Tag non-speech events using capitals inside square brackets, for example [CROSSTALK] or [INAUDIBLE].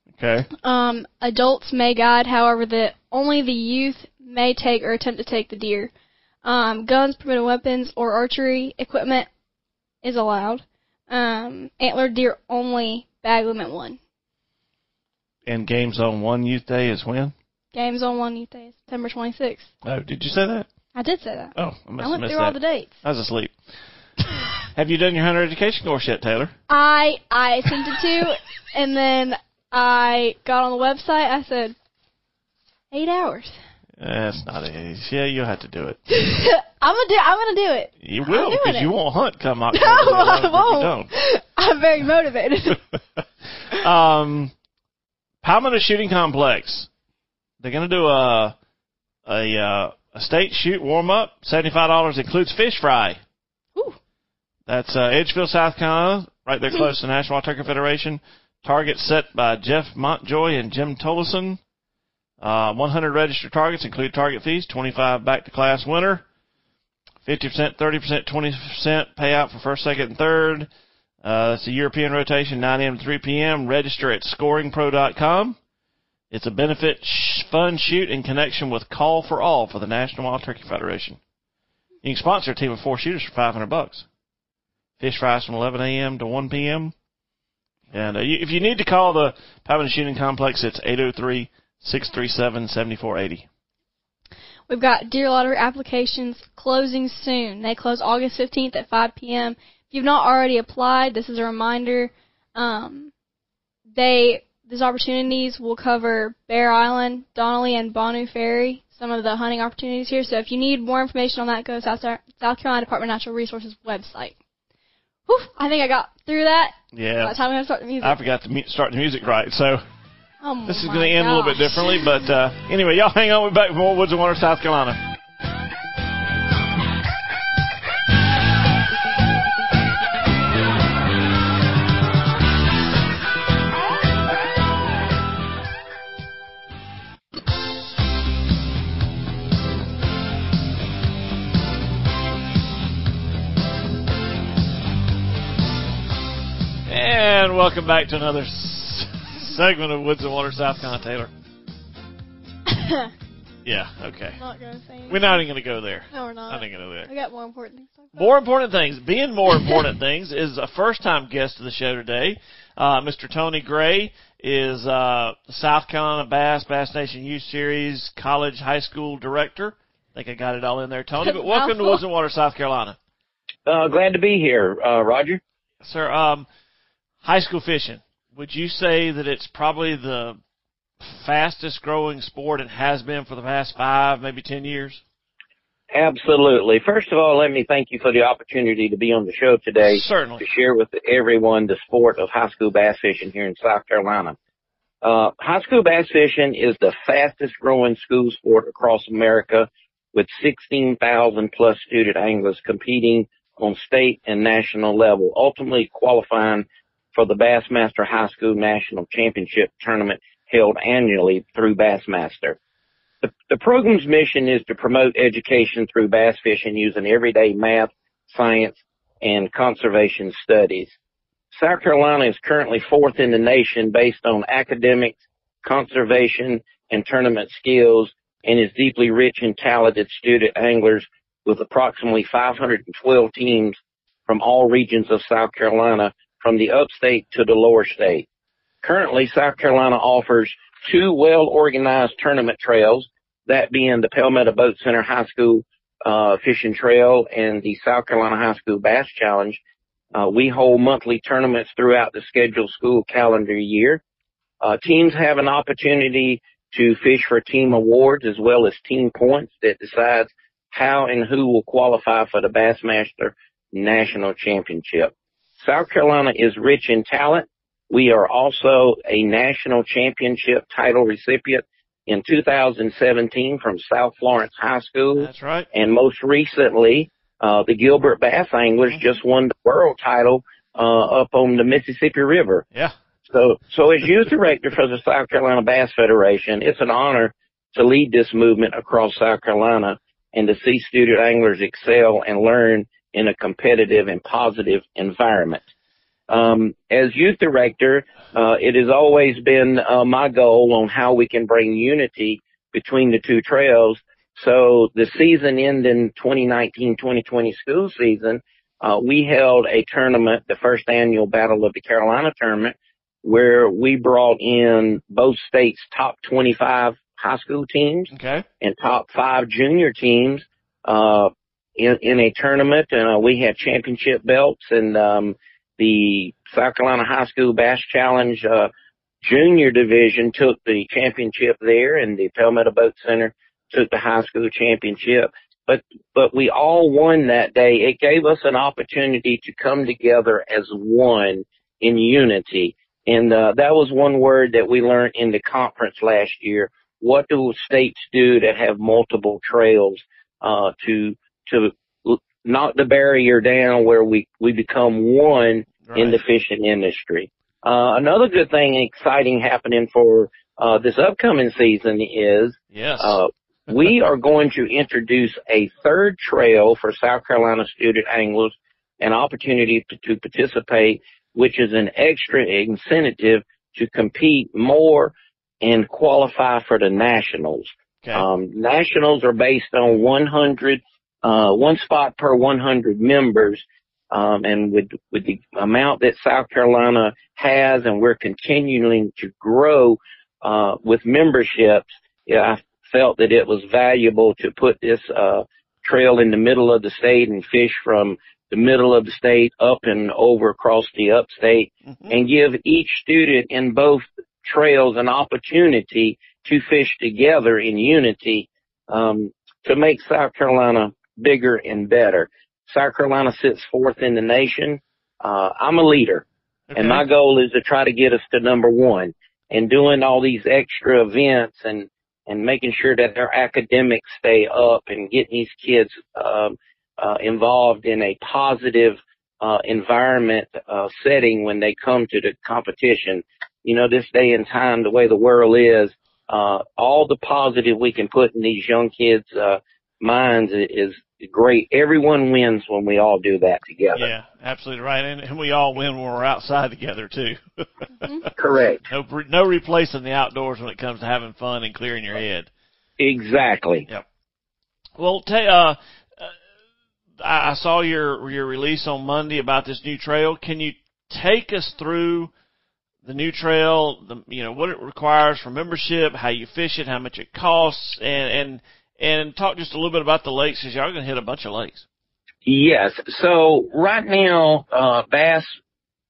Okay. Um, adults may guide, however, that only the youth may take or attempt to take the deer. Um, guns, permitted weapons, or archery equipment is allowed. Um, antlered deer only. Bag limit one. And games on One Youth Day is when? Games on one youth day, is September 26th. Oh, did you say that? I did say that. Oh, I must I went missed through that. all the dates. I was asleep. [LAUGHS] have you done your hunter education course yet, Taylor? I I attempted to, and then I got on the website. I said eight hours. That's not it. Yeah, you'll have to do it. [LAUGHS] I'm gonna do. I'm gonna do it. You will because you won't hunt come [LAUGHS] October. No, I 11th won't. I'm very motivated. [LAUGHS] um, Palmetto Shooting Complex. They're going to do a a uh, a state shoot warm up. Seventy five dollars includes fish fry. Ooh. That's uh, Edgefield, South Carolina, right there close to the National Turkey Federation. Target set by Jeff Montjoy and Jim Tolleson. Uh, 100 registered targets include target fees, 25 back to class winner, 50%, 30%, 20% payout for first, second, and third. Uh, it's a European rotation, 9 a.m. to 3 p.m. Register at scoringpro.com. It's a benefit sh- fun shoot in connection with Call for All for the National Wild Turkey Federation. You can sponsor a team of four shooters for 500 bucks. Fish fries from 11 a.m. to 1 p.m. And uh, you, if you need to call the Palmetto Shooting Complex, it's 803 637 7480. We've got deer lottery applications closing soon. They close August 15th at 5 p.m. If you've not already applied, this is a reminder. Um, they these opportunities will cover Bear Island, Donnelley, and Bonneau Ferry. Some of the hunting opportunities here. So if you need more information on that, go to South, South Carolina Department of Natural Resources website. Whew, I think I got through that. Yeah. By the time we have to start the music. I forgot to mu- start the music right, so oh this is going to end a little bit differently. But uh, anyway, y'all hang on. We're back with more Woods and Water, South Carolina. And welcome back to another segment of Woods and Water, South Carolina. Taylor. [LAUGHS] Yeah. Okay. Not gonna say. Anything. We're not even going to go there. No, we're not. I think going to go there. I got more important things to talk about. More important things. Being more important [LAUGHS] things is a first time guest of the show today. Uh, Mr. Tony Gray is uh, South Carolina Bass, Bass Nation Youth Series College High School Director. I think I got it all in there, Tony. But [LAUGHS] welcome to Woods and Water, South Carolina. Uh, glad to be here, uh, Roger. Sir, um, high school fishing. Would you say that it's probably the fastest growing sport and has been for the past five, maybe ten years? Absolutely. First of all, let me thank you for the opportunity to be on the show today Certainly. to share with everyone the sport of high school bass fishing here in South Carolina. Uh, high school bass fishing is the fastest growing school sport across America with 16,000 plus student anglers competing on state and national level, ultimately qualifying for the Bassmaster High School National Championship tournament held annually through Bassmaster. The, the program's mission is to promote education through bass fishing using everyday math, science, and conservation studies. South Carolina is currently fourth in the nation based on academics, conservation, and tournament skills and is deeply rich in talented student anglers with approximately 512 teams from all regions of South Carolina from the upstate to the lower state. Currently, South Carolina offers two well-organized tournament trails, that being the Palmetto Boat Center High School uh, Fishing Trail and the South Carolina High School Bass Challenge. Uh, we hold monthly tournaments throughout the scheduled school calendar year. Uh, teams have an opportunity to fish for team awards as well as team points that decides how and who will qualify for the Bassmaster National Championship. South Carolina is rich in talent. We are also a national championship title recipient in 2017 from South Florence High School. That's right. And most recently, uh, the Gilbert Bass Anglers just won the world title, uh, up on the Mississippi River. Yeah. So, so as youth director for the South Carolina Bass Federation, it's an honor to lead this movement across South Carolina and to see student anglers excel and learn in a competitive and positive environment. Um, as youth director, uh, it has always been uh, my goal on how we can bring unity between the two trails. So the season ending 2019-2020 school season, uh, we held a tournament, the first annual Battle of the Carolina tournament, where we brought in both states' top 25 high school teams Okay. and top five junior teams uh, in, in a tournament. And uh, we had championship belts, and um, the South Carolina High School Bass Challenge uh, junior division took the championship there, and the Palmetto Boat Center took the high school championship. But but we all won that day. It gave us an opportunity to come together as one in unity. And uh, that was one word that we learned in the conference last year. What do states do that have multiple trails uh, to to knock the barrier down where we we become one in the fishing industry? Uh, another good thing, exciting happening for uh, this upcoming season is Yes. uh, we [LAUGHS] are going to introduce a third trail for South Carolina student anglers, an opportunity to, to participate, which is an extra incentive to compete more and qualify for the nationals. okay. Um, nationals are based on 100, uh, one spot per 100 members. Um, and with, with the amount that South Carolina has and we're continuing to grow, uh, with memberships, yeah, I felt that it was valuable to put this, uh, trail in the middle of the state and fish from the middle of the state up and over across the upstate Mhm. and give each student in both trails an opportunity to fish together in unity um, to make South Carolina bigger and better. South Carolina sits fourth in the nation uh, I'm a leader Okay. and my goal is to try to get us to number one and doing all these extra events and, and making sure that their academics stay up and getting these kids, um, uh, involved in a positive, uh, environment, uh, setting when they come to the competition. You know, this day and time, the way the world is, uh, all the positive we can put in these young kids, uh, minds is great. Everyone wins when we all do that together. Yeah, absolutely right. And, and we all win when we're outside together too. [LAUGHS] Correct. no, no replacing the outdoors when it comes to having fun and clearing your head. Exactly. Yep. Well, ta uh, uh, I I saw your your release on Monday about this new trail. Can you take us through the new trail? The you know what it requires for membership, how you fish it, how much it costs, and and and talk just a little bit about the lakes because y'all gonna hit a bunch of lakes. Yes. So right now, uh, Bass,